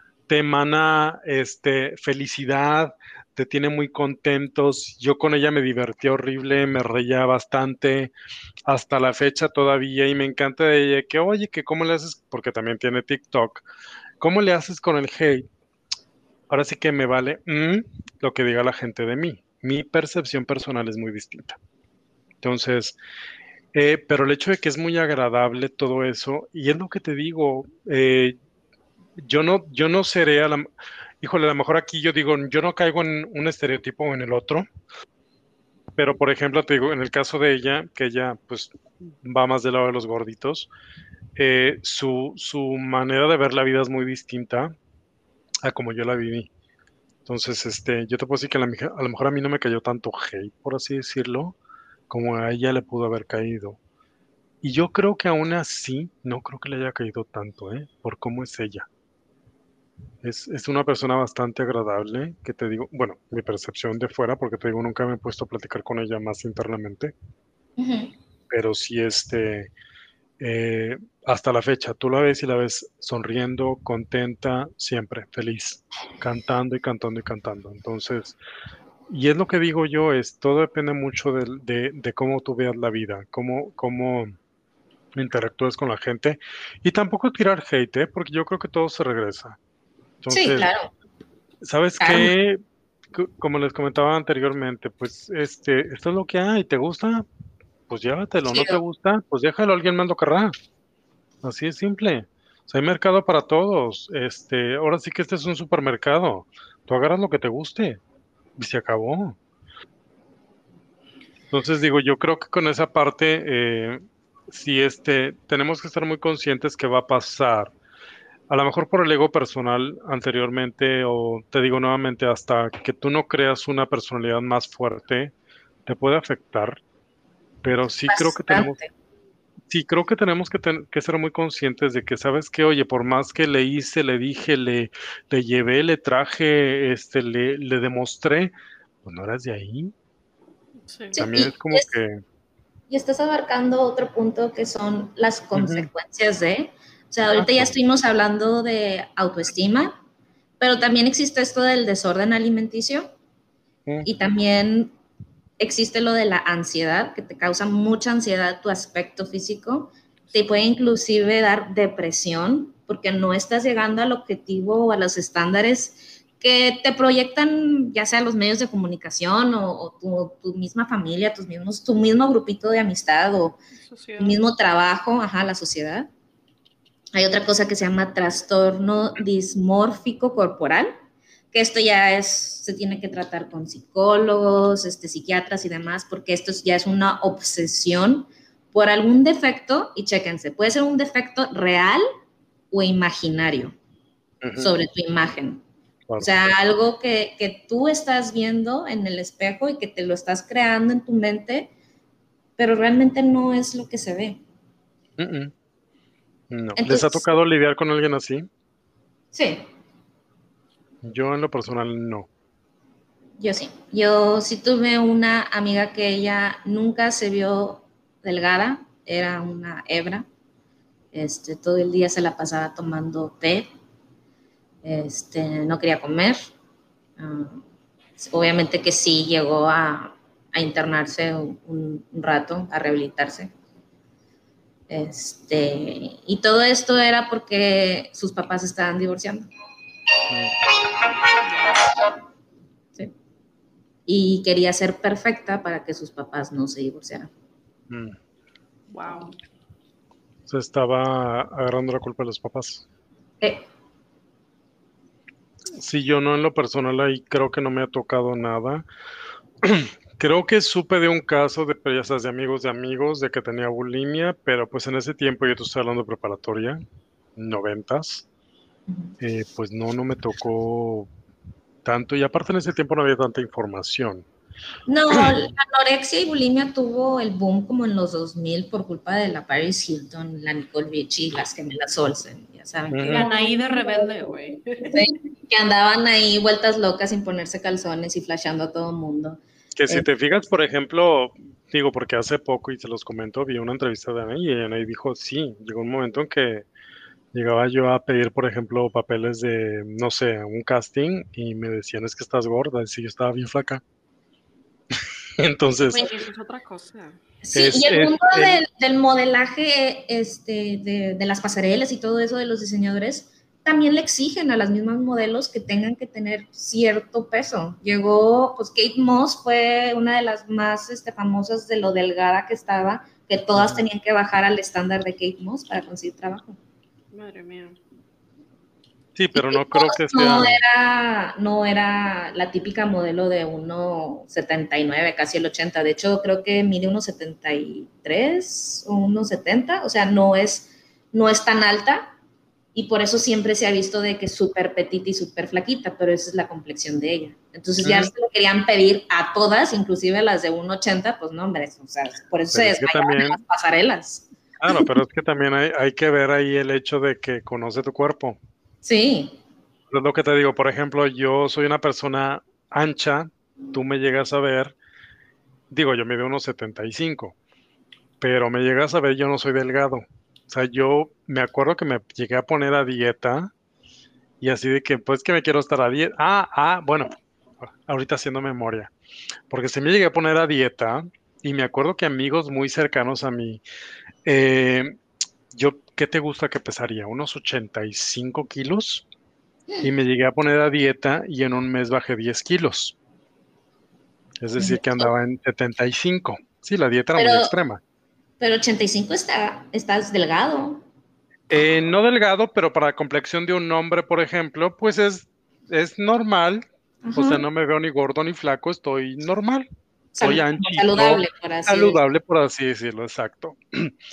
te emana este, felicidad, te tiene muy contentos. Yo con ella me divertí horrible, me reía bastante hasta la fecha todavía y me encanta de ella que, oye, que cómo le haces, porque también tiene TikTok, ¿cómo le haces con el hate? Ahora sí que me vale mm, lo que diga la gente de mí. Mi percepción personal es muy distinta. Entonces, eh, pero el hecho de que es muy agradable todo eso, y es lo que te digo, eh, yo no, yo no seré a la, híjole, a lo mejor aquí yo digo, yo no caigo en un estereotipo o en el otro, pero por ejemplo, te digo, en el caso de ella, que ella pues va más del lado de los gorditos, eh, su, su manera de ver la vida es muy distinta a como yo la viví. Entonces, este, yo te puedo decir que a, a lo mejor a mí no me cayó tanto hate, por así decirlo, como a ella le pudo haber caído. Y yo creo que aún así, no creo que le haya caído tanto, ¿eh? Por cómo es ella. Es, es, una persona bastante agradable, que te digo, bueno, mi percepción de fuera, porque te digo, nunca me he puesto a platicar con ella más internamente. Pero sí, este, eh, hasta la fecha, tú la ves y la ves sonriendo, contenta, siempre, feliz, cantando y cantando y cantando. Entonces, y es lo que digo yo, es todo depende mucho de, de, cómo tú veas la vida, cómo, cómo interactúas con la gente y tampoco tirar hate, ¿eh? porque yo creo que todo se regresa. sí, claro. ¿Sabes qué? Como les comentaba anteriormente, pues este, esto es lo que hay, ¿te gusta? pues llévatelo, no te gusta, pues déjalo, alguien más lo querrá. Así es simple. Hay mercado para todos. Este, ahora sí que este es un supermercado. Tú agarras lo que te guste y se acabó. Entonces digo, yo creo que con esa parte, eh, si este, tenemos que estar muy conscientes que va a pasar. A lo mejor por el ego personal anteriormente, o te digo nuevamente, hasta que tú no creas una personalidad más fuerte, te puede afectar pero sí creo que tenemos, sí creo que tenemos que, que, ser muy conscientes de que, sabes que, oye, por más que le hice, le dije, le, le llevé, le traje, este, le, le demostré, pues no eras de ahí. También es como que... Y estás abarcando otro punto que son las consecuencias de, o sea, ahorita ya estuvimos hablando de autoestima, pero también existe esto del desorden alimenticio y también existe lo de la ansiedad, que te causa mucha ansiedad tu aspecto físico, te puede inclusive dar depresión porque no estás llegando al objetivo o a los estándares que te proyectan ya sea los medios de comunicación o, tu, misma familia, tus mismos, tu mismo grupito de amistad o el mismo trabajo, ajá, la sociedad. Hay otra cosa que se llama trastorno dismórfico corporal, que esto ya es, se tiene que tratar con psicólogos, este, psiquiatras y demás, porque esto ya es una obsesión por algún defecto, y chéquense, puede ser un defecto real o imaginario sobre tu imagen. O sea, algo que, que, tú estás viendo en el espejo y que te lo estás creando en tu mente, pero realmente no es lo que se ve. No. ¿Les ha tocado lidiar con alguien así? Sí. Yo en lo personal no. Yo sí. Yo sí tuve una amiga que ella nunca se vio delgada, era una hebra. Este, todo el día se la pasaba tomando té. Este, no quería comer. Ah, obviamente que sí llegó a, internarse un, rato, a rehabilitarse. Este, y todo esto era porque sus papás estaban divorciando. Y quería ser perfecta para que sus papás no se divorciaran. Wow. Se estaba agarrando la culpa de los papás. Eh. Sí, yo no en lo personal ahí creo que no me ha tocado nada. Creo que supe de un caso de, de amigos de amigos de que tenía bulimia, pero pues en ese tiempo yo estoy hablando de preparatoria, noventas, eh, pues no, no me tocó tanto y aparte en ese tiempo no había tanta información. No, la anorexia y bulimia tuvo el boom como en los 2000 por culpa de la Paris Hilton, la Nicole Richie y las gemelas Olsen, ya saben. Que eran ahí de rebelde, güey. que andaban ahí vueltas locas sin ponerse calzones y flasheando a todo el mundo. Que si eh, te fijas, por ejemplo, digo, porque hace poco, y se los comento, vi una entrevista de Ana y Ana dijo, sí, llegó un momento en que llegaba yo a pedir, por ejemplo, papeles de, no sé, un casting y me decían, es que estás gorda, y sí, yo estaba bien flaca. Entonces... es otra cosa. Sí, y el mundo del, modelaje, este, de, de las pasarelas y todo eso de los diseñadores, también le exigen a las mismas modelos que tengan que tener cierto peso. Llegó, pues Kate Moss fue una de las más este, famosas de lo delgada que estaba, que todas tenían que bajar al estándar de Kate Moss para conseguir trabajo. Madre mía. Sí, pero no creo que sea... No era, no era la típica modelo de 1,79, casi el 80. De hecho, creo que mide 1,73 o 1,70. O sea, no es, no es tan alta, y por eso siempre se ha visto de que es súper petita y súper flaquita, pero esa es la complexión de ella. Entonces ya se lo querían pedir a todas, inclusive a las de 1,80, pues no, hombre, o sea, por eso se desmayaban las pasarelas. Claro, pero es que también hay, hay, que ver ahí el hecho de que conoce tu cuerpo. Sí. Es lo que te digo, por ejemplo, yo soy una persona ancha, tú me llegas a ver, digo, yo me veo unos 75, pero me llegas a ver, yo no soy delgado. O sea, yo me acuerdo que me llegué a poner a dieta y así de que, pues que me quiero estar a dieta. Ah, ah, bueno, ahorita haciendo memoria. Porque se me llegué a poner a dieta y me acuerdo que amigos muy cercanos a mí, eh, yo, ¿qué te gusta que pesaría? Unos 85 kilos. Y me llegué a poner a dieta y en un mes bajé 10 kilos. Es decir, que andaba en 75. Sí, la dieta era muy extrema. Pero 85 está, estás delgado. Eh, no delgado, pero para la complexión de un hombre, por ejemplo, pues es, es normal. O sea, no me veo ni gordo ni flaco, estoy normal. Soy. Saludable, por así Saludable, por así decirlo, exacto.